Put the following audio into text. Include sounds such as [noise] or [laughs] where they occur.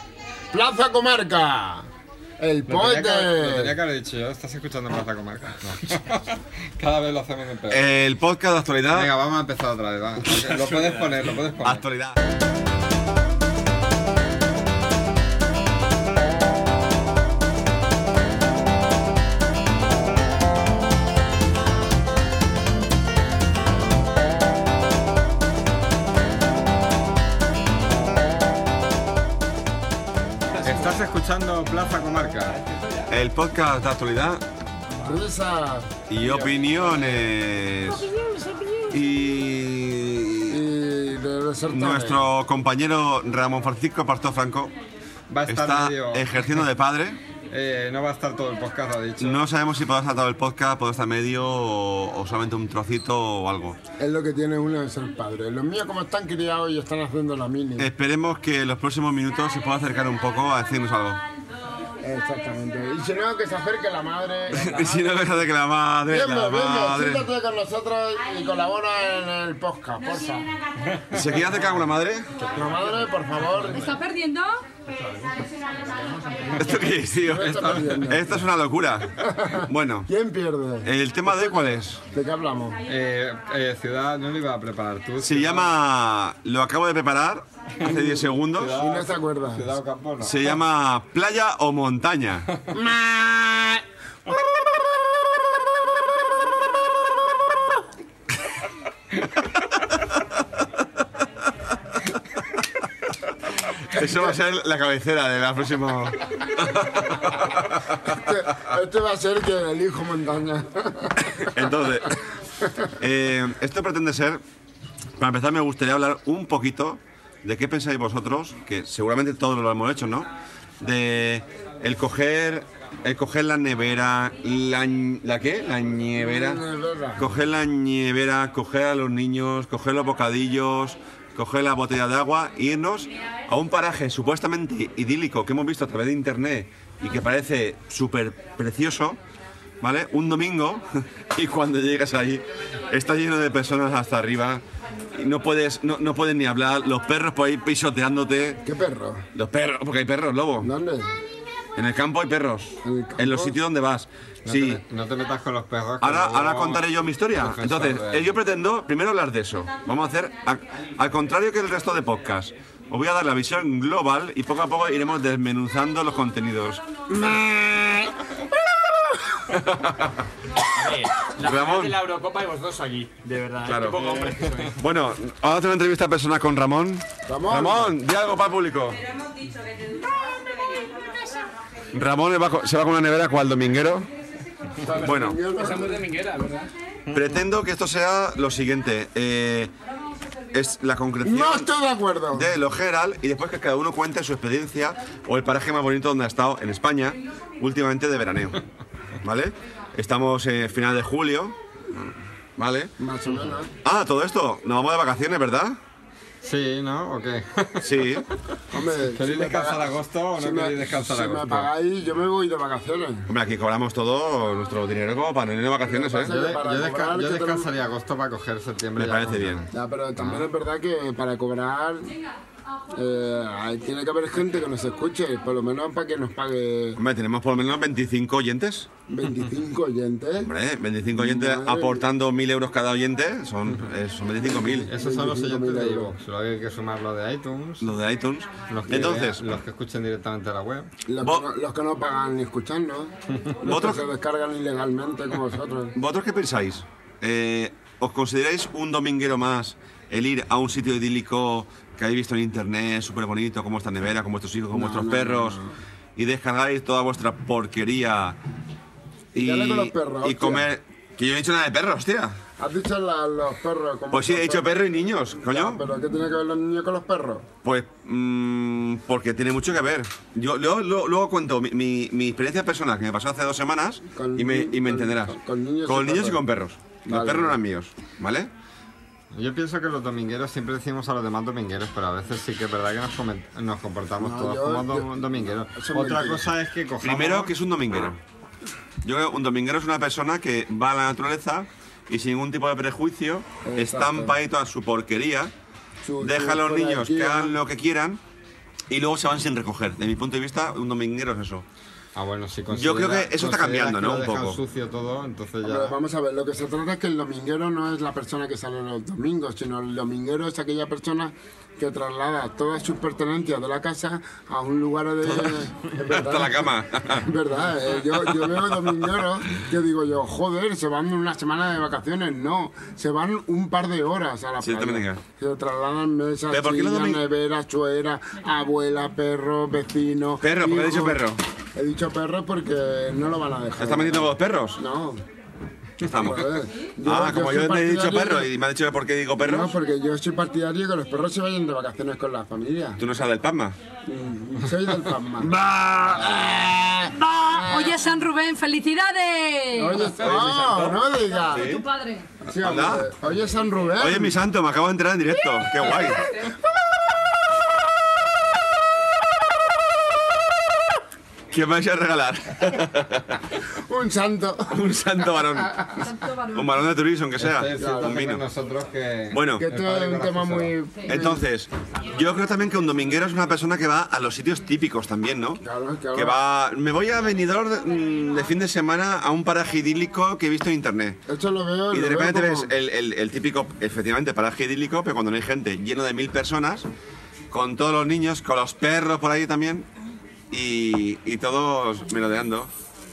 Plaza Comarca. El Lo tenía, que, haber- lo tenía que podcast. haber dicho yo. Estás escuchando Plaza Comarca. [laughs] Cada vez lo hacemos de peor. El podcast de actualidad. Venga, vamos a empezar otra [laughs] vez. va. Ok, Lo puedes poner, lo puedes poner. actualidad. Estás escuchando Plaza Comarca. El podcast de actualidad Risa. y opiniones. Y Y de desertores. nuestro compañero Ramón Francisco Parto Franco Va a estar está medio. ejerciendo de padre. [laughs] Eh, no va a estar todo el podcast, ha dicho. No sabemos si podrá estar todo el podcast, podrá estar medio o, o solamente un trocito o algo. Es lo que tiene uno de ser padre. Los míos, como están criados y están haciendo la mini. Eh. Esperemos que en los próximos minutos se pueda acercar un poco a decirnos algo. Exactamente. Y si no, que se acerque la madre. La Y [laughs] si no, deja de que la madre, Venga, la venga, madre. siéntate con nosotros y colabora en el podcast, porfa. ¿Se quiere acercar con la madre? La madre, por favor. ¿Está perdiendo? ¿Esto qué es, tío? está perdiendo. Esto es Eh. una locura. Bueno, ¿Quién pierde? ¿el tema de cuál es? ¿De qué hablamos? Eh, eh, ciudad, no lo iba a preparar tú. Se Ciudad- llama... Lo acabo de preparar hace 10 segundos. Si no se acuerda. Ciudad Ocampo, no. Se llama playa o montaña. Eso va a ser la cabecera de la próxima... Este, este va a ser que el hijo montaña. [laughs] Entonces, eh, esto pretende ser, para empezar me gustaría hablar un poquito de qué pensáis vosotros, que seguramente todos lo hemos hecho, ¿no? De el coger, el coger la nevera, la, ñ- ¿la qué? La nievera. Nevera. Coger la nievera, coger a los niños, coger los bocadillos, coger la botella de agua, e irnos a un paraje supuestamente idílico que hemos visto a través de internet y que parece súper precioso, ¿vale? Un domingo [laughs] y cuando llegas ahí está lleno de personas hasta arriba y no puedes, no, no puedes ni hablar, los perros por ahí pisoteándote. ¿Qué perro? Los perros, porque hay perros, lobo. ¿Dónde? En el campo hay perros. ¿En el campo? En los sitios donde vas. No Sí. te- no te metas con los perros. que Ahora, luego- ahora contaré yo mi historia. Defensor Entonces, de- eh, yo pretendo primero hablar de eso. Vamos a hacer, a- al contrario que el resto de podcasts, os voy a dar la visión global y poco a poco iremos desmenuzando los contenidos. Eh, La Ramón. final de la Eurocopa y vosotros aquí, de verdad. eh. Claro. Qué poco hombre que [laughs] sois. Bueno, ahora hacer una entrevista personal con Ramón. Ramón. di algo para el público. Ramón va co- se va con una nevera cual dominguero. Bueno, Yo no- pretendo que esto sea lo siguiente. eh, es la concreción. No estoy de acuerdo. de lo general y después que cada uno cuente su experiencia o el paraje más bonito donde ha estado en España últimamente de veraneo. ¿Vale? Estamos en final de julio. ¿Vale? Más o menos. Ah, todo esto, nos vamos de vacaciones, ¿verdad? Sí, ¿no? ¿O [laughs] qué? Sí. Hombre, ¿Queréis me descansar paga- agosto o no si me- queréis descansar si agosto? me pagáis, yo me voy de vacaciones. Hombre, aquí cobramos todo nuestro dinero como para no ir de vacaciones, Yo, ¿eh? de- yo Para cobrar desca- que yo tenemos- descansaría agosto para coger septiembre. Me ya parece con bien. ganas. Ya, pero también es verdad que para cobrar eh, hay- tiene que haber gente que nos escuche, por lo menos para que nos pague Hombre, tenemos por lo menos 25 oyentes. 25 oyentes. Hombre, 25 oyentes Madre. aportando 1.000 euros cada oyente, son, eh, son 25.000. Esos son los 25.000 siguientes de euros. iVoox. Luego hay que sumar los de iTunes. Los de iTunes. Los que, Entonces, los que escuchen directamente la web. Los Vos- que, no, los que no pagan ni escucharnos, los que ¿Vosotros? se descargan ilegalmente como vosotros. ¿Vosotros qué pensáis? Eh, ¿Os consideráis un dominguero más el ir a un sitio idílico que habéis visto en internet, súper bonito, con vuestra nevera, con vuestros hijos, con vuestros no, perros, y descargáis toda vuestra porquería Y dale con los perros, y hostia. comer... Que yo no he dicho nada de perros, tía. ¿Has dicho la- los perros? Como Pues sí, he dicho perros. perro y niños, Ya, coño. ¿Pero qué tiene que ver los niños con los perros? Pues mm, porque tiene mucho que ver. Yo, yo lo- luego cuento mi, mi- mi experiencia personal que me pasó hace dos semanas Con y me, y ni- me con- entenderás. con- con niños y con niños y perros. con perros. Los Vale. perros no eran míos, ¿vale? Yo pienso que los domingueros siempre decimos a los demás domingueros, pero a veces sí que es verdad que nos, comen- nos comportamos No, todos yo- como dom- yo- domingueros. eso es Otra mentira. cosa es que cojamos. Primero, que es un dominguero. Yo creo que un dominguero es una persona que va a la naturaleza y sin ningún tipo de prejuicio Exacto. estampa ahí toda su porquería su- deja a los su niños que jerarquía. hagan lo que quieran y luego se van sin recoger. De mi punto de vista, un dominguero es eso. Ah, bueno, sí, Yo creo que eso está cambiando, ¿no? Un Un poco. poco. sucio todo, entonces Hombre, ya. vamos a ver, lo que se trata es que el dominguero no es la persona que sale los domingos, sino el dominguero es aquella persona que traslada todas sus pertenencias de la casa a un lugar [laughs] de... es verdad. Hasta la cama. Es [laughs] verdad, eh, yo, yo veo domingueros que digo yo, joder, se van una semana de vacaciones. No, se van un par de horas a la Sí, también playa. diga. Se trasladan mesas, Pero ¿por qué los sillas, domi- nevera, chuera, abuela, perro, vecino... Perro, ¿por qué has hijo. dicho perro? He dicho perro porque no lo van a dejar. ¿Están metiendo con los perros? No. Estamos. Joder. Ah, como Pues, eh, yo soy te he dicho partidario perro que- y me ha dicho por qué digo perro. No, porque yo soy partidario que los perros se vayan de vacaciones con la familia. Tú no sabes del Palma. Mm, Soy del [laughs] Pamma. ¡Va! Ah. Oye, San Rubén, felicidades. Oye, no, no digas. Tu padre. Sí, hombre. Hola. Oye, San Rubén. Oye, mi santo, me acabo de entrar en directo. ¡Qué guay! ¿Qué me vais a regalar? [laughs] Un santo. Un santo varón. Santo varón. Un varón de turismo, aunque sea. Este, sí, Un también vino. nosotros que. Bueno, Que esto es un tema muy. entonces, yo creo también que un dominguero es una persona que va a los sitios típicos también, ¿no? Claro, claro. Que va... Me voy a Benidorm de, mm, de fin de semana a un paraje idílico que he visto en internet. Esto lo veo. Y lo veo de repente como- ves el, el- el típico, efectivamente, paraje idílico, pero cuando no hay gente, lleno de mil personas, con todos los niños, con los perros por ahí también, y, y todos merodeando.